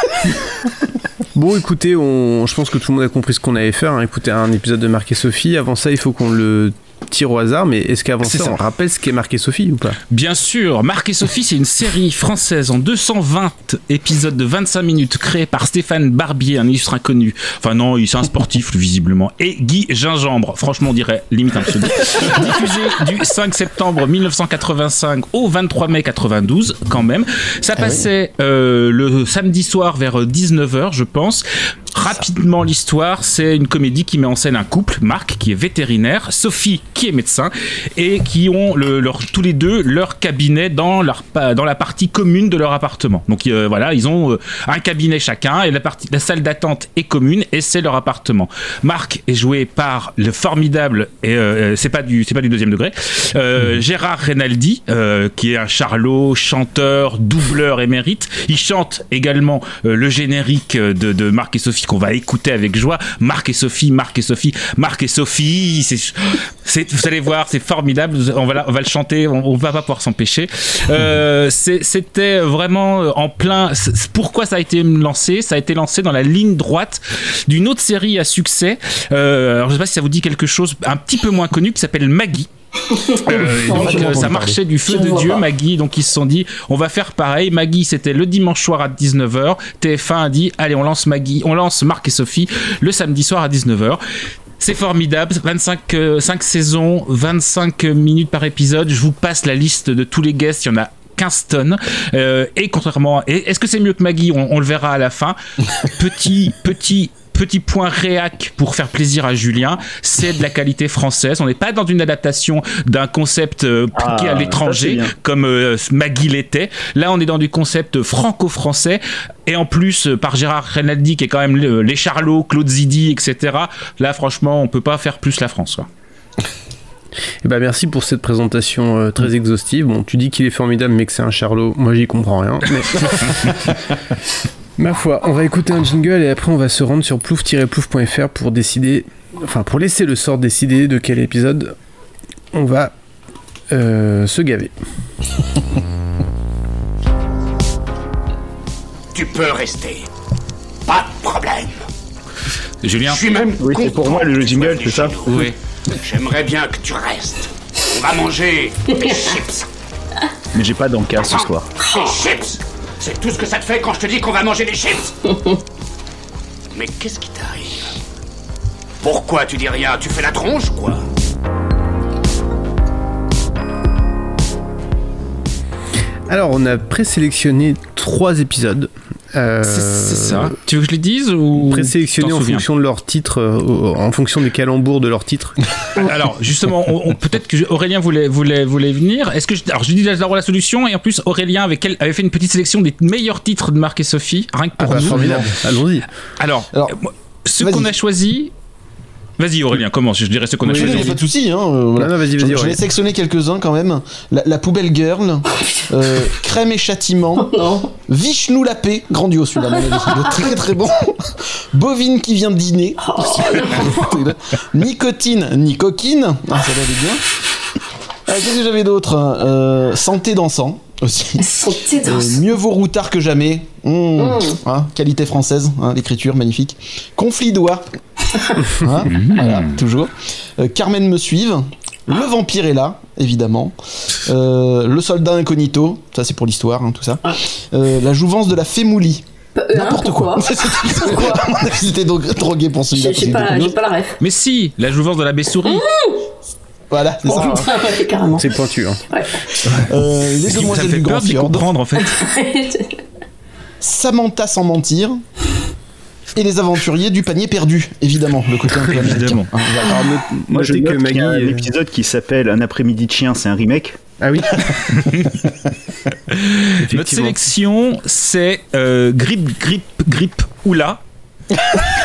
Bon, écoutez, on... je pense que tout le monde a compris ce qu'on allait faire. hein. Écoutez, un épisode de Marc et Sophie. Avant ça, il faut qu'on le tire au hasard. Mais est-ce qu'avant C'est ça, ça. on rappelle ce qu'est Marc et Sophie ou pas Bien sûr, Marc et Sophie, c'est une série française en 220 épisodes de 25 minutes créée par Stéphane Barbier, un illustre inconnu. Enfin non, il- c'est un sportif visiblement. Et Guy Gingembre, franchement on dirait limite un pseudo. Diffusé du 5 septembre 1985 au 23 mai 92 quand même. Ça passait euh, le samedi soir vers 19h je pense. Rapidement l'histoire, c'est une comédie qui met en scène un couple, Marc qui est vétérinaire, Sophie qui est médecin, et qui ont le- leur, tous les deux leur cabinet dans, leur, pa- dans la partie commune de leur appartement. Donc euh, voilà, ils ont euh, un cabinet chacun et la, partie, la salle d'attente est commune et c'est leur appartement. Marc est joué par le formidable, et euh, c'est pas, du- c'est pas du deuxième degré, euh, Gérard Renaldi, euh, qui est un charlot, chanteur, doubleur émérite. Il chante également euh, le générique euh, de, de Marc et Sophie qu'on va écouter avec joie. Marc et Sophie, Marc et Sophie, Marc et Sophie. C'est, c'est- vous allez voir, c'est formidable. Vous- On va, la- on va le chanter, on, on va pas pouvoir s'empêcher. Euh, c'est- c'était vraiment euh, en plein. c'est- c'est Pourquoi ça a été lancé Ça a été lancé dans la ligne droite d'une autre série à succès. Euh, alors je sais pas si ça vous dit quelque chose, un petit peu moins connu qui s'appelle Maggie Euh, et donc, Je euh, m'entends ça pas. marchait du feu Je ne de vois Dieu, pas. Maggie. Donc, ils se sont dit, on va faire pareil. Maggie, c'était le dimanche soir à 19h. TF1 a dit, allez, on lance Maggie, on lance Marc et Sophie le samedi soir à 19h. C'est formidable, 25 euh, cinq saisons, 25 minutes par épisode. Je vous passe la liste de tous les guests, il y en a 15 tonnes. Euh, et contrairement, et est-ce que c'est mieux que Maggie on, on le verra à la fin. Petit, petit. Petit point réac pour faire plaisir à Julien, c'est de la qualité française. On n'est pas dans une adaptation d'un concept euh, piqué Ah, à ça, c'est l'étranger bien. comme euh, Maggie l'était. Là, on est dans du concept franco-français et en plus euh, par Gérard Renaldi qui est quand même le- les Charlots, Claude Zidi, etc. Là, franchement, on peut pas faire plus la France. quoi. Eh ben, merci pour cette présentation euh, très exhaustive. Bon, tu dis qu'il est formidable, mais que c'est un charlot. Moi, j'y comprends rien. mais- Ma foi, on va écouter un jingle et après, on va se rendre sur plouf-plouf.fr pour décider, enfin, pour laisser le sort décider de quel épisode on va euh, se gaver. Tu peux rester. Pas de problème. Julien, Je suis même Oui, c'est pour moi le jingle, c'est ça oui. J'aimerais bien que tu restes. On va manger des chips. Mais j'ai pas d'encas ce soir. Des chips C'est tout ce que ça te fait quand je te dis qu'on va manger des chips Mais qu'est-ce qui t'arrive Pourquoi tu dis rien Tu fais la tronche, quoi Alors, on a présélectionné trois épisodes. Euh, C'est c'est ça. Tu veux que je les dise ou Présélectionnés T'en en souviens fonction de leur titre, euh, au- en fonction des calembours de leur titre. Ah, Alors justement, on- on- peut-être que je- Aurélien voulait voulait voulait venir. Est-ce que je, alors je dis d'abord la solution et en plus Aurélien avait, quel- avait fait une petite sélection des meilleurs titres de Marc et Sophie, rien que Ah pour bah, nous. formidable. Allons-y. Alors, Alors, euh, moi, ce vas-y. qu'on a choisi. Vas-y Aurélien, commence. Je dirais ce qu'on a Oui, Oui, choisi. il n'y a pas de souci. Hein, euh, voilà. Non, non, vas-y, J'en- vas-y. J'en ai Aurélien. sélectionné quelques-uns quand même. La, la poubelle girl, euh, crème et châtiment, Non. Vishnu la paix, grandiose celui-là, à mon avis. Il est très très bon. Bovine qui vient dîner, nicotine, nicoquine, ah, ça doit aller bien. Euh, Qu'est-ce que j'avais d'autre Euh, Santé dansant aussi. Santé Euh, danse. mieux vaut routard que jamais. Mmh. Hein, qualité française, hein, l'écriture magnifique. Conflit d'oie. Hein, voilà, Mmh. toujours. Euh, Carmen me suive. Le vampire est là, évidemment. Euh, le soldat incognito, ça c'est pour l'histoire, hein, tout ça. Euh, la jouvence de la fémoulie. Pas- euh, hein, N'importe quoi. C'était quoi À mon avis, C'était dro- drogué pour J'ai celui-là. j'ai parce qu'il était pas, connu. j'ai pas la ref. Mais si, la jouvence de la Bessouris. Voilà, c'est Oh ça. hein. putain, ouais, carrément. C'est pointu. hein. Euh, les Ça me demoiselles fait du Grand peur d'y Fjord. comprendre en fait. Samantha sans mentir. Et les aventuriers du panier perdu, évidemment, le côté un peu américain. Évidemment. Hein, voilà. Alors, note- Moi je notez note que qu'il Maggie. y a un euh, épisode qui s'appelle Un après-midi de chien, c'est un remake. Ah oui. Notre Effectivement. sélection, c'est euh, Grip, Grip, Grip, Oula.